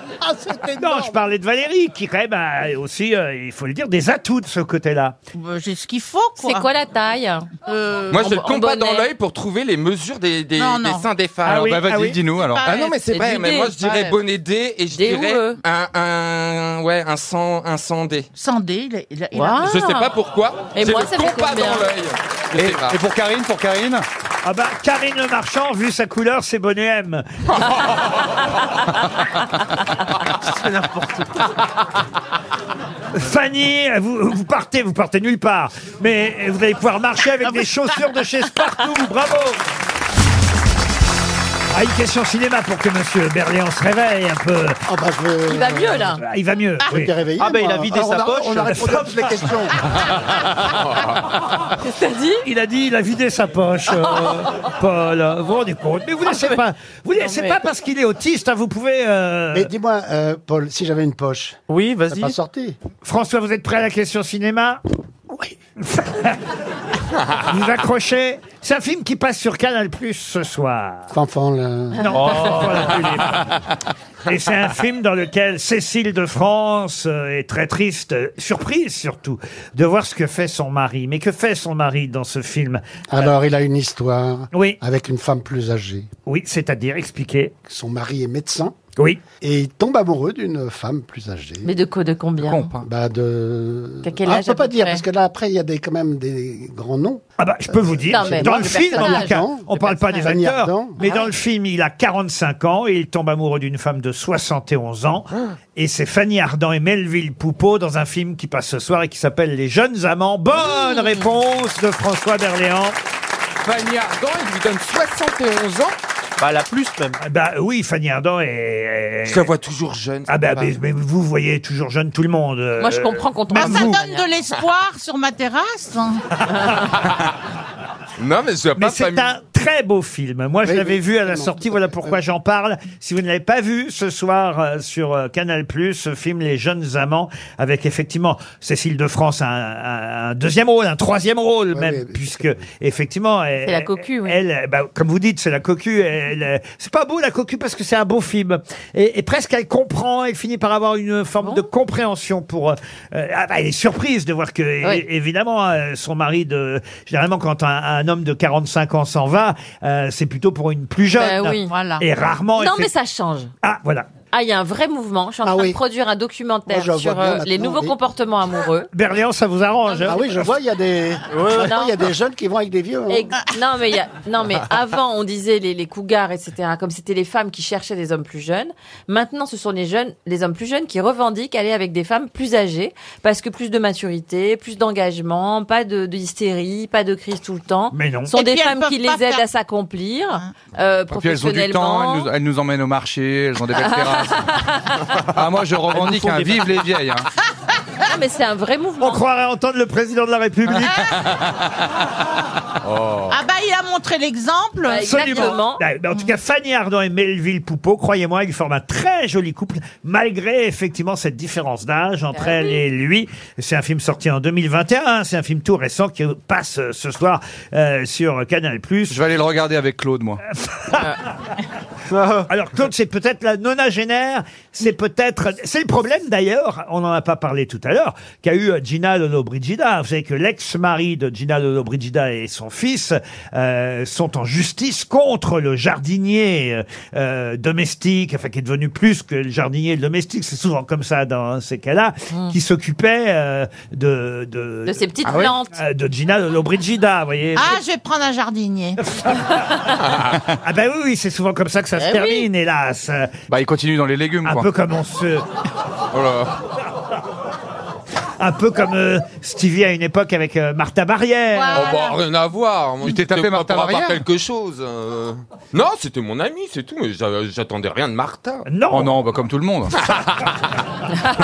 Ah, c'était Non, je parlais de Valérie, qui quand même a aussi, euh, il faut le dire, des atouts de ce côté-là. Bah, J'ai ce qu'il faut, quoi. C'est quoi la taille Euh, Moi, je le en- en compte pas dans bonnet. l'œil pour trouver les mesures des, des, Non, non. des seins des femmes. Ah Alors, oui, bah, vas-y, ah oui. dis-nous alors. Ah non, mais c'est C'est vrai, du mais dé, moi je dirais ouais. bonnet D et je Dé ou dirais E un, un, ouais, un 100, un 100 D. Sans dé, il a- il a- il a- Waouh. Je sais pas pourquoi. Et c'est moi, le ça fait compas combien dans l'œil. Je sais pas. Et pour Karine, pour Karine Ah bah, Karine Le Marchand, vu sa couleur, c'est bonnet M. C'est n'importe quoi. Fanny, vous, vous partez, vous partez nulle part. Mais vous allez pouvoir marcher avec des chaussures de chaise partout. Bravo Ah, une question cinéma pour que Monsieur Berléand se réveille un peu. Ah, bah, Il va mieux, là. Ah, Il va mieux. Je t'ai réveillé, ben moi. Alors, on a- On a répondu à toutes les questions. Qu'est-ce dit Il a dit il a vidé sa poche, euh, Paul. Vous vous rendez compte Mais vous laissez pas, vous laissez mais- pas parce qu'il est autiste, hein, vous pouvez. euh, Mais dis-moi, euh, Paul, si j'avais une poche. Oui, vas-y. Pas sorti. François, vous êtes prêt à la question cinéma Oui. vous accrochez. C'est un film qui passe sur Canal Plus ce soir. Fanfan, le... Non, Oh. pas Fanfan la Tulipe. Et c'est un film dans lequel Cécile de France euh, est très triste, euh, surprise surtout, de voir ce que fait son mari. Mais que fait son mari dans ce film Alors, il a une histoire oui. avec une femme plus âgée. Oui, c'est-à-dire, expliquer. Son mari est médecin. Oui. Et il tombe amoureux d'une femme plus âgée. Mais de quoi, de combien Bah de. T'as quel Ah, âge je peux à pas peu dire, près parce que là, après, il y a des, quand même des grands noms. Ah bah, je peux vous dire, Non, mais dans moi, le le Ah film, personnage. il a- on parle pas des Fanny acteurs, Ardant. mais dans le film, il a 45 ans et il tombe amoureux d'une femme de 71 ans. Ah. Et c'est Fanny Ardant et Melville Poupeau dans un film qui passe ce soir et qui s'appelle Les Jeunes Amants. Bonne réponse de François Berléand. Mmh. Fanny Ardant, il lui donne 71 ans. Bah, la plus même. Bah oui, Fanny Ardant est... Je la vois toujours jeune. Ah bah, ça mais, va. mais vous voyez toujours jeune tout le monde. euh, Moi, je comprends qu'on tombe Bah, ça amoureux. donne de l'espoir sur ma terrasse. Non, mais je vois Mais pas c'est Fanny. un très beau film. Moi, je Oui, l'avais oui, vu à la vraiment. sortie. Voilà pourquoi j'en parle. Si vous ne l'avez pas vu ce soir euh, sur euh, Canal+, ce film Les Jeunes Amants, avec effectivement Cécile de France, un, un- un deuxième rôle, un troisième rôle même, puisque effectivement, elle, la cocu, oui. elle, bah, comme vous dites, c'est la cocu. elle, euh, c'est pas beau la cocu parce que c'est un beau film et, et presque elle comprend. Elle finit par avoir une forme de compréhension pour. euh, euh, ah bah, elle est surprise de voir que Oui. é- évidemment euh, son mari de généralement quand un, un homme de 45 ans s'en va, euh, c'est plutôt pour une plus jeune. Bah oui. Et rarement. Non, elle fait- mais ça change. Ah voilà. Ah, il y a un vrai mouvement. Je suis en Ah train oui. de produire un documentaire Moi, je la sur vois bien euh, les maintenant, nouveaux oui. comportements amoureux. Berléand, ça vous arrange. hein Ah oui, je vois, il y a des. Maintenant, il y a des jeunes qui vont avec des vieux. hein. Et- non, mais il y a- non, mais avant, on disait les, les cougars, etc., comme c'était les femmes qui cherchaient des hommes plus jeunes. Maintenant, ce sont les jeunes, les hommes plus jeunes qui revendiquent aller avec des femmes plus âgées, parce que plus de maturité, plus d'engagement, pas de, de hystérie, pas de crise tout le temps. Mais non. Ce sont Et des puis, elles femmes qui peuvent les pas aident faire- Hein. à s'accomplir, euh, Et puis elles ont du temps, professionnellement. elles nous, elles nous emmènent au marché, elles ont des belles terrasses. ah, moi, je revendique font un des- vive les vieilles. hein. Non, mais c'est un vrai On mouvement. croirait entendre le président de la République. Oh. Ah bah il a montré l'exemple. Ouais, bah, Exactement. Ah, mais En tout cas, Fanny Ardant et Melville Poupeau, croyez-moi, ils forment un très joli couple, malgré effectivement cette différence d'âge entre Ah elle oui. et lui. C'est un film sorti en 2021, c'est un film tout récent qui passe euh, ce soir euh, sur Canal+. Je vais aller le regarder avec Claude, moi. Alors Claude, c'est peut-être la nonagénaire, c'est peut-être... C'est le problème d'ailleurs, on n'en a pas parlé tout à l'heure, qu'a eu Gina Lollobrigida. Vous savez que l'ex-mari de Gina Lollobrigida et son fils euh, sont en justice contre le jardinier euh, euh, domestique, enfin qui est devenu plus que le jardinier domestique, c'est souvent comme ça dans ces cas-là, qui s'occupait euh, de, de... De ses petites ouais plantes. Euh, De Gina Lollobrigida, vous voyez. Ah, je vais prendre un jardinier. Ah ben oui, oui, c'est souvent comme ça que ça se Eh oui. termine, hélas. Euh, Bah, il continue dans les légumes, Un quoi. peu comme on se... Oh là. Un peu comme euh, Stevie à une époque avec euh, Martha Barrière. Ouais. Oh, bah, rien à voir. Moi, Tu t'es c'était tapé pas Martha pour avoir Barrière quelque chose. euh. Non, c'était mon ami, c'est tout. Mais j'a- j'attendais rien de Martha. Non. Oh non, bah, comme tout le monde. tu